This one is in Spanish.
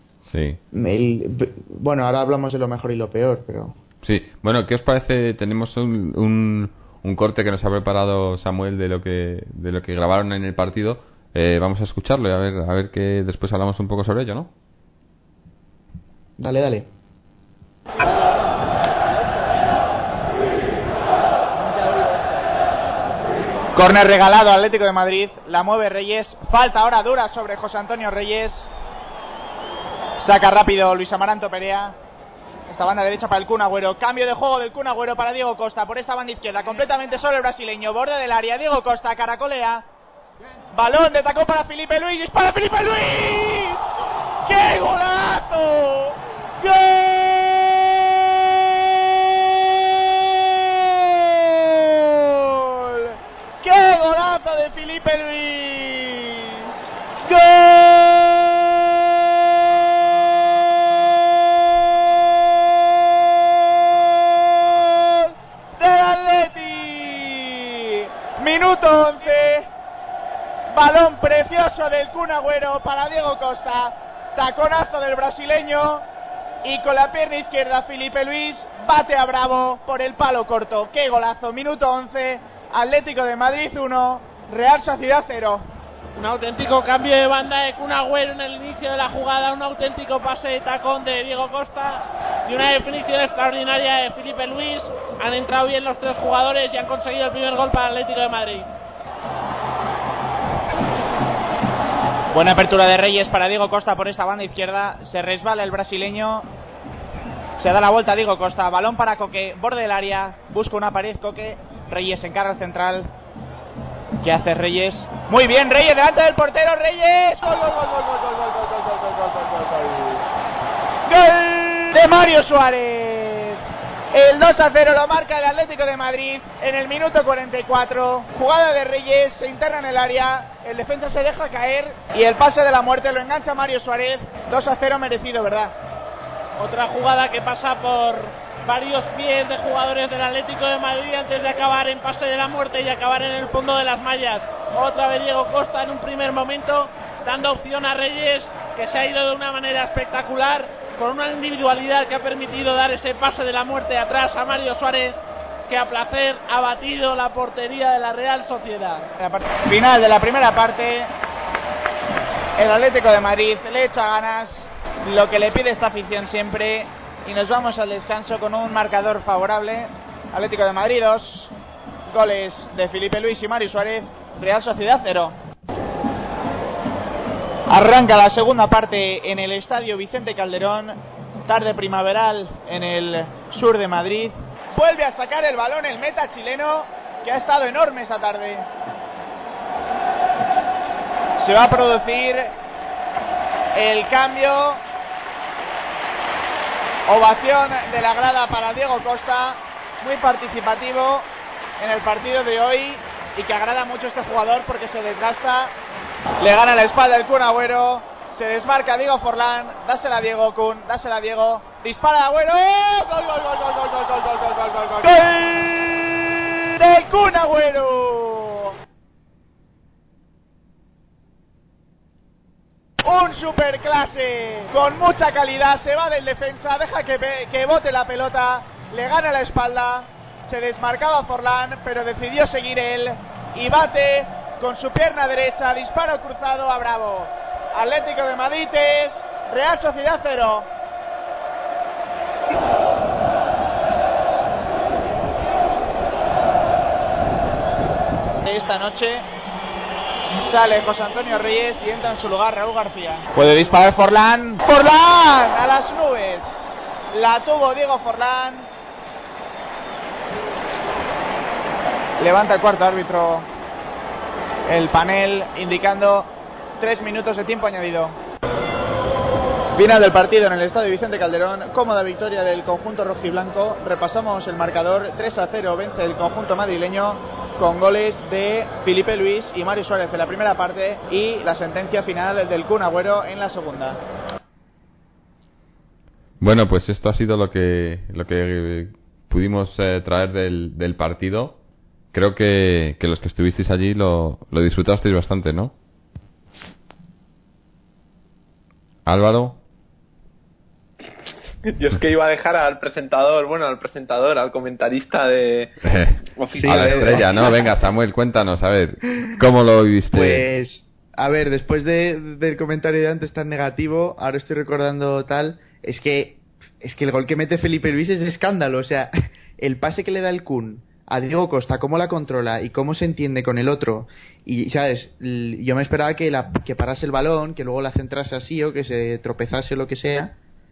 Sí. el- bueno, ahora hablamos de lo mejor y lo peor, pero. Sí, bueno, ¿qué os parece? Tenemos un, un, un corte que nos ha preparado Samuel de lo que de lo que grabaron en el partido. Eh, vamos a escucharlo y a ver a ver que después hablamos un poco sobre ello, ¿no? Dale, dale. Corner regalado al Atlético de Madrid. La mueve Reyes. Falta ahora dura sobre José Antonio Reyes. Saca rápido Luis Amaranto Perea. Esta banda derecha para el Kun Agüero. Cambio de juego del Kun Agüero para Diego Costa. Por esta banda izquierda. Completamente solo el brasileño. Borde del área. Diego Costa. Caracolea. Balón de tacón para Felipe Luis. ¡Dispara Felipe Luis! ¡Qué golazo! ¡Gol! ¡Qué golazo de Felipe Luis! ¡Gol! Minuto 11. Balón precioso del Kun Agüero para Diego Costa. Taconazo del brasileño. Y con la pierna izquierda Felipe Luis bate a Bravo por el palo corto. ¡Qué golazo! Minuto 11. Atlético de Madrid 1. Real Sociedad 0. Un auténtico cambio de banda de Kun Agüero en el inicio de la jugada, un auténtico pase de tacón de Diego Costa y una definición extraordinaria de Felipe Luis. Han entrado bien los tres jugadores y han conseguido el primer gol para el Atlético de Madrid. Buena apertura de Reyes para Diego Costa por esta banda izquierda. Se resbala el brasileño. Se da la vuelta Diego Costa. Balón para Coque. Borde del área. Busca una pared Coque. Reyes encarga al central. ¿Qué hace Reyes? Muy bien, Reyes delante del portero. Reyes. Gol, gol, gol, gol, gol, gol, gol, gol, gol, gol, gol, gol, gol, gol, de Mario Suárez. El 2 a 0 lo marca el Atlético de Madrid en el minuto 44. Jugada de Reyes, se interna en el área. El defensa se deja caer y el pase de la muerte lo engancha Mario Suárez. 2 a 0 merecido, ¿verdad? Otra jugada que pasa por varios pies de jugadores del Atlético de Madrid antes de acabar en pase de la muerte y acabar en el fondo de las mallas. Otra vez Diego Costa en un primer momento dando opción a Reyes que se ha ido de una manera espectacular con una individualidad que ha permitido dar ese pase de la muerte atrás a Mario Suárez que a placer ha batido la portería de la Real Sociedad. Final de la primera parte. El Atlético de Madrid le echa ganas, lo que le pide esta afición siempre. Y nos vamos al descanso con un marcador favorable. Atlético de Madrid 2, goles de Felipe Luis y Mario Suárez. Real Sociedad 0. Arranca la segunda parte en el estadio Vicente Calderón. Tarde primaveral en el sur de Madrid. Vuelve a sacar el balón el meta chileno que ha estado enorme esta tarde. Se va a producir el cambio. Ovación de la grada para Diego Costa, muy participativo en el partido de hoy y que agrada mucho este jugador porque se desgasta. Le gana la espalda el Kun Agüero, se desmarca Diego Forlán, dásela a Diego Kun, dásela a Diego, dispara Agüero, ¡eh! gol, gol, gol, gol, gol, gol, gol, gol, gol, gol, gol, gol, gol del Kun Agüero. Un superclase con mucha calidad. Se va del defensa, deja que, que bote la pelota, le gana la espalda. Se desmarcaba Forlán, pero decidió seguir él y bate con su pierna derecha. Disparo cruzado a Bravo. Atlético de Madrid es Real Sociedad 0. Esta noche Sale José Antonio Reyes y entra en su lugar Raúl García. Puede disparar Forlán. ¡Forlán! A las nubes. La tuvo Diego Forlán. Levanta el cuarto árbitro el panel indicando tres minutos de tiempo añadido. Final del partido en el estadio Vicente Calderón, cómoda victoria del conjunto rojiblanco. Repasamos el marcador 3 a 0 vence el conjunto madrileño con goles de Felipe Luis y Mario Suárez en la primera parte y la sentencia final del Kun Agüero en la segunda. Bueno, pues esto ha sido lo que lo que pudimos eh, traer del, del partido. Creo que, que los que estuvisteis allí lo, lo disfrutasteis bastante, ¿no? Álvaro. Yo es que iba a dejar al presentador, bueno, al presentador, al comentarista de a la estrella, ¿no? Venga, Samuel, cuéntanos, a ver, ¿cómo lo viviste? Pues, a ver, después de, del comentario de antes tan negativo, ahora estoy recordando tal, es que es que el gol que mete Felipe Luis es de escándalo, o sea, el pase que le da el Kun a Diego Costa, cómo la controla y cómo se entiende con el otro. Y, ¿sabes? Yo me esperaba que, la, que parase el balón, que luego la centrase así o que se tropezase o lo que sea.